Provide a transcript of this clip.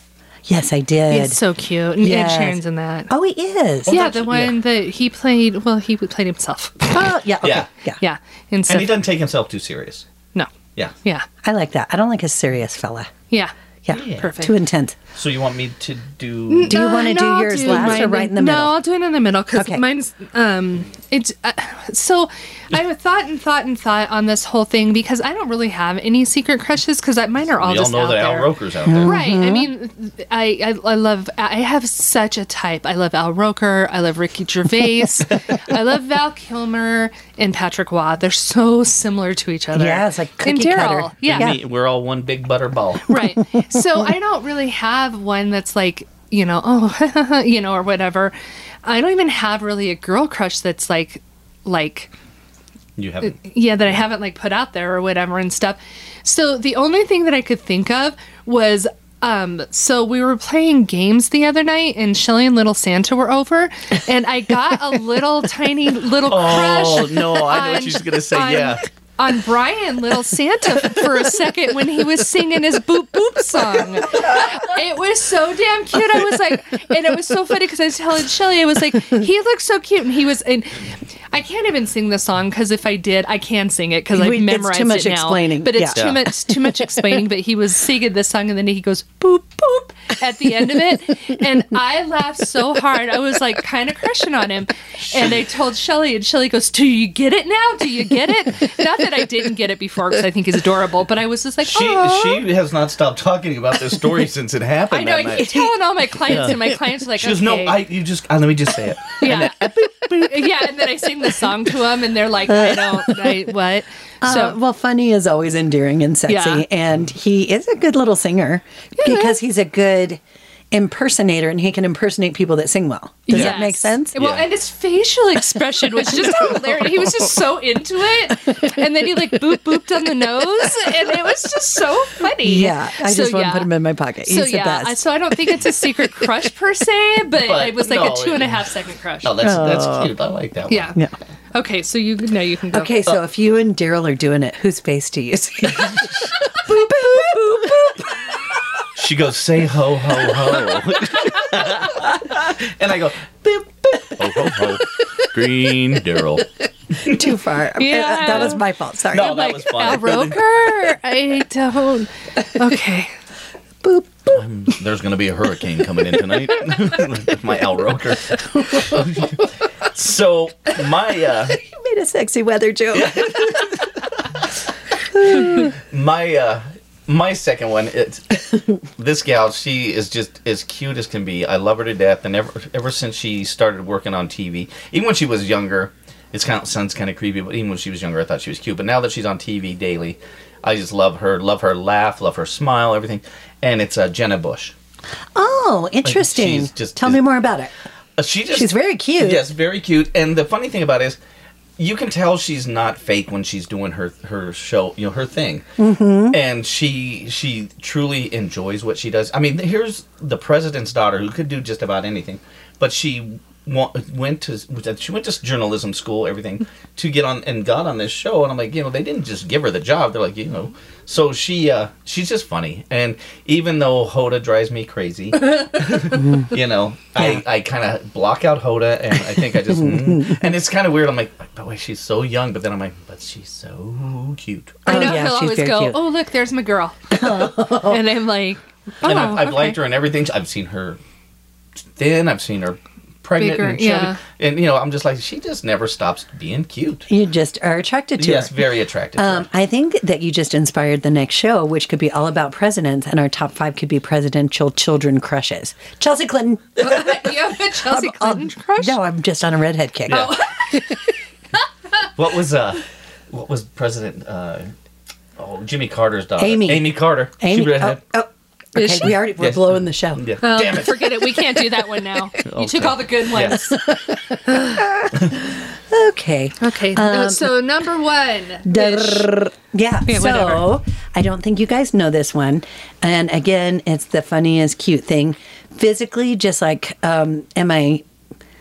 Yes, I did. It's so cute. And Yes. Ed Sheeran's in that. oh, he is. yeah, that's- the one yeah. that he played. Well, he played himself. Oh, yeah. Okay. Yeah. Yeah. yeah, and so and he doesn't take himself too serious. no, Yeah. yeah, I like that. I don't like a serious fella. yeah. Yeah. Yeah. Perfect. Too intense. So you want me to do? Do you Uh, want to no, do I'll yours last mine or right in the No, middle? I'll do it in the middle because Okay. mine's um. It's uh, so I thought and thought and thought on this whole thing because I don't really have any secret crushes because mine are all we all just know out that Al there. Roker's out there. Right. Mm-hmm. I mean, I, I I love. I have such a type. I love Al Roker. I love Ricky Gervais. I love Val Kilmer and Patrick Waugh. They're so similar to each other. Yeah, it's like and cookie cutter. Daryl. Yeah. Me- We're all one big butterball. right. So I don't really have one that's like you know oh you know or whatever. I don't even have really a girl crush that's like like You have yeah that i haven't like put out there or whatever and stuff so the only thing that i could think of was um so we were playing games the other night and shelly and little santa were over and i got a little tiny little Oh crush no! I know on- what she's gonna say. on- Yeah. On Brian, little Santa, for a second when he was singing his boop boop song, it was so damn cute. I was like, and it was so funny because I was telling Shelly, I was like, he looks so cute, and he was, and I can't even sing the song because if I did, I can sing it because I We- it's too memorized much it now. explaining. But it's Yeah. too Yeah. much, too much explaining. But he was singing this song, and then he goes boop boop at the end of it, and I laughed so hard, I was like kind of crushing on him. And I told Shelly, and Shelly goes, "Do you get it now? Do you get it?" Not that I didn't get it before because I think he's adorable, but I was just like, She "Aw." she has not stopped talking about this story since it happened. uh-huh. I know. that I keep night. telling all my clients, and my clients are like, She okay. goes, "No, I you just uh, let me just say it." yeah. yeah, and then I sing the song to them, and they're like, I don't, I, what? So, Uh, well, funny is always endearing and sexy, Yeah. and he is a good little singer because he's a good. impersonator and he can impersonate people that sing well. Does that make Yes. sense? Well, Yeah. and his facial expression was just hilarious. He was just so into it, and then he like boop booped on the nose, and it was just so funny. Yeah, I just want to put him in my pocket. So He's the yeah, best. I- so I don't think it's a secret crush per se, but, But it was like no, a two and a it- half second crush. Oh, that's that's cute. I like that. One. Uh, yeah. Yeah. Okay, so you now you can go. Okay, so if you and Daryl are doing it, whose face do you see? She goes, "Say ho ho ho," and I go, "Boop boop ho ho ho." Green Daryl. Too far. Uh, Yeah. That was my fault. Sorry. No, Oh, that like was Al fun. Roker. I don't. Okay. There's gonna be a hurricane coming in tonight. With my Al Roker. so my uh, You made a sexy weather joke. my uh, my second one. It's this gal. She is just as cute as can be. I love her to death, and ever ever since she started working on TV, even when she was younger, it's kind of sounds kind of creepy. But even when she was younger, I thought she was cute. But now that she's on TV daily, I just love her. Love her laugh. Love her smile. Everything. And it's uh, Jenna Bush. Oh, interesting. she's just- Tell me more about it. Uh, She just She's very cute. Yes, very cute. And the funny thing about it is, you can tell she's not fake when she's doing her her show, you know, her thing. Mm-hmm. And she she truly enjoys what she does. I mean, here's the president's daughter who could do just about anything, but she wa- went to she went to journalism school, everything, to get on and got on this show. And I'm like, you know, they didn't just give her the job. They're like, you know, so she uh, she's just funny. And even though Hoda drives me crazy you know, I, I kind of block out Hoda, and I think I just, mm. and it's kind of weird. I'm like, but wait, she's so young, but then I'm like, but she's so cute. Oh, I know yeah, he'll she's always very go, cute. "Oh, look, there's my girl," and I'm like, "Oh, and I've, I've okay. liked her and everything. I've seen her thin. I've seen her pregnant, Bigger, and, chubby. yeah. and you know, I'm just like, she just never stops being cute. You just are attracted to Yes, her. very attractive. Um, I think that you just inspired the next show, which could be all about presidents, and our top five could be presidential children crushes. Chelsea Clinton. you have a Chelsea Clinton Um, crush? No, I'm just on a redhead kick. Yeah. oh. what was uh, what was President uh, oh Jimmy Carter's daughter, Amy. Amy Carter. Amy. she redhead. Oh, oh, Is okay, she? we already we're Yes. blowing the show. Yeah. Oh, Damn it. Forget it. We can't do that one now. You took all the good ones. Okay. Um, Okay. no, Uh, so number one. ish. Durr. Yeah. Yeah, so whatever. I don't think you guys know this one. And again, it's the funniest, cute thing. Physically, just like, um, am I